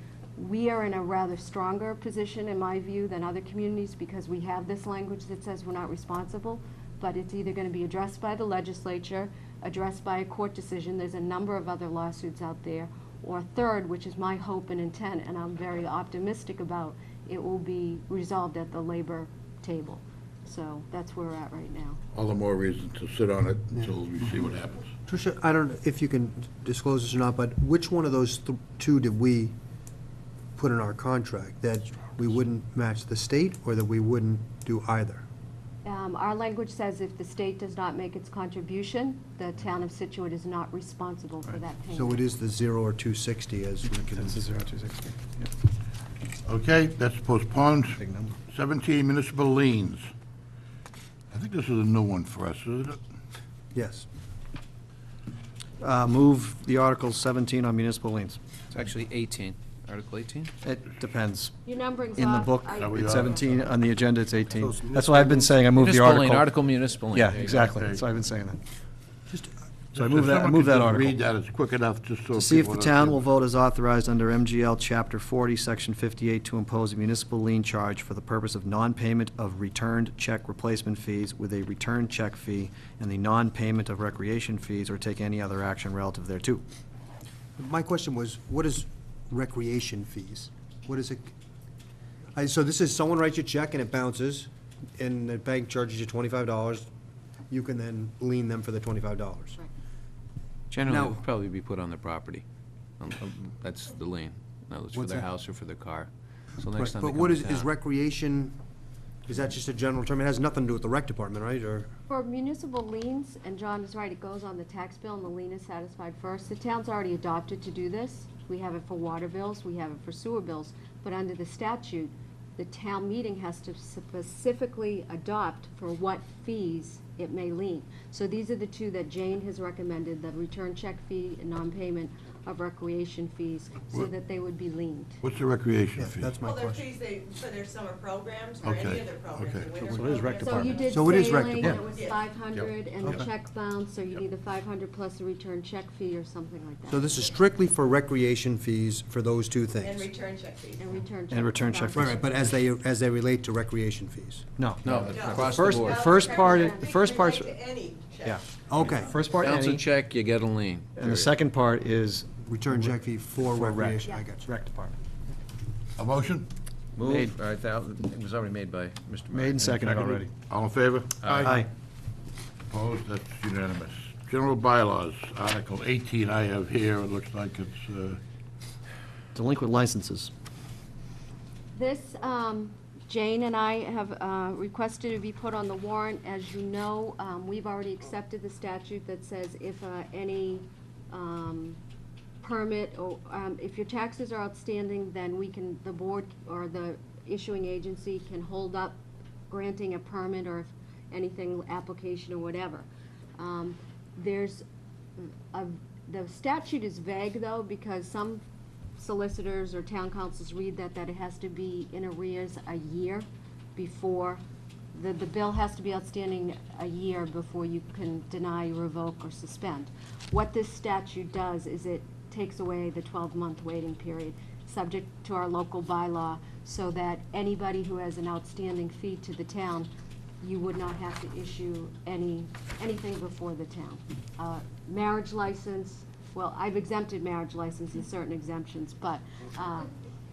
we are in a rather stronger position, in my view, than other communities, because we have this language that says we're not responsible, but it's either going to be addressed by the legislature, addressed by a court decision, there's a number of other lawsuits out there, or third, which is my hope and intent, and I'm very optimistic about, it will be resolved at the labor table. So that's where we're at right now. All the more reason to sit on it until we see what happens. Tricia, I don't know if you can disclose this or not, but which one of those th- two did we put in our contract? That we wouldn't match the state, or that we wouldn't do either? Um, Our language says if the state does not make its contribution, the town of Situate is not responsible for that payment. So it is the zero or two sixty as we can. That's a zero two sixty, yeah, Okay, that's postponed. big number. 17 municipal liens. I think this is a new one for us, isn't it? Yes. Uh, move the Article seventeen on municipal liens. It's actually 18, Article 18? It depends. Your numbering's In the off. book, I- That we it's are. seventeen, on the agenda, it's eighteen. Those That's why I've been saying I move the Municipal lien, article. Article municipal lien. Yeah, there you go. exactly, Okay. that's why I've been saying that. Just, So I If move that, I someone move could that just Read article. that, it's quick enough, just so. To see if people the town will understand. vote as authorized under MGL Chapter 40, Section 58, to impose a municipal lien charge for the purpose of non-payment of returned check replacement fees with a return check fee and the non-payment of recreation fees or take any other action relative thereto. my question was, what is recreation fees? What is it? I, so this is, someone writes you a check and it bounces, and the bank charges you twenty-five dollars, you can then lien them for the twenty-five dollars. Right. Generally, Now- it would probably be put on the property. Um, um, That's the lien, whether it's for What's their that? house or for their car. So Right, next time they But come what to is, is town- recreation, is that just a general term? It has nothing to do with the rec department, right, or? For municipal liens, and John is right, it goes on the tax bill and the lien is satisfied first. The town's already adopted to do this. We have it for water bills, we have it for sewer bills. But under the statute, the town meeting has to specifically adopt for what fees it may lien. So these are the two that Jane has recommended, the return check fee and non-payment of recreation fees, so that they would be liened. What's the recreation Yeah, fee? uh, that's my Well, they're question. fees they, for their summer programs or Okay, any other programs, okay. their So winter it is rec programs. So you department. did So it is rec sailing, and it department. was Yeah. five hundred, and the Okay. check bounced, so you need the five hundred plus a return check fee or something like that. So this is strictly for recreation fees for those two And things? return check fees. And return check. return check Right, right, but as they, as they relate to recreation fees? No. No, No. across the First- board. Well, first part- return check the first fees part's- relate to any check. Yeah. Okay, First part, Bounce a any, check, you get a lien. and the period. second part is return check fee for for rec. recreation, I got you. Rec department. A motion? Move, Made. all right, that, it was already made by Mr. Murray. Made and seconded already. All in favor? Aye. Opposed? That's unanimous. General bylaws, Article 18 I have here, it looks like it's, uh, Delinquent licenses. This, um, Jane and I have uh, requested to be put on the warrant. As you know, um, we've already accepted the statute that says if uh, any um, permit or, um, if your taxes are outstanding, then we can, the board or the issuing agency can hold up granting a permit or if anything, application or whatever. Um, There's a- the statute is vague, though, because some solicitors or town councils read that, that it has to be in arrears a year before, the, the bill has to be outstanding a year before you can deny, revoke, or suspend. What this statute does is it takes away the twelve-month waiting period, subject to our local bylaw, so that anybody who has an outstanding fee to the town you would not have to issue any, anything before the town. Uh, Marriage license, well, I've exempted marriage license and certain exemptions, but, uh,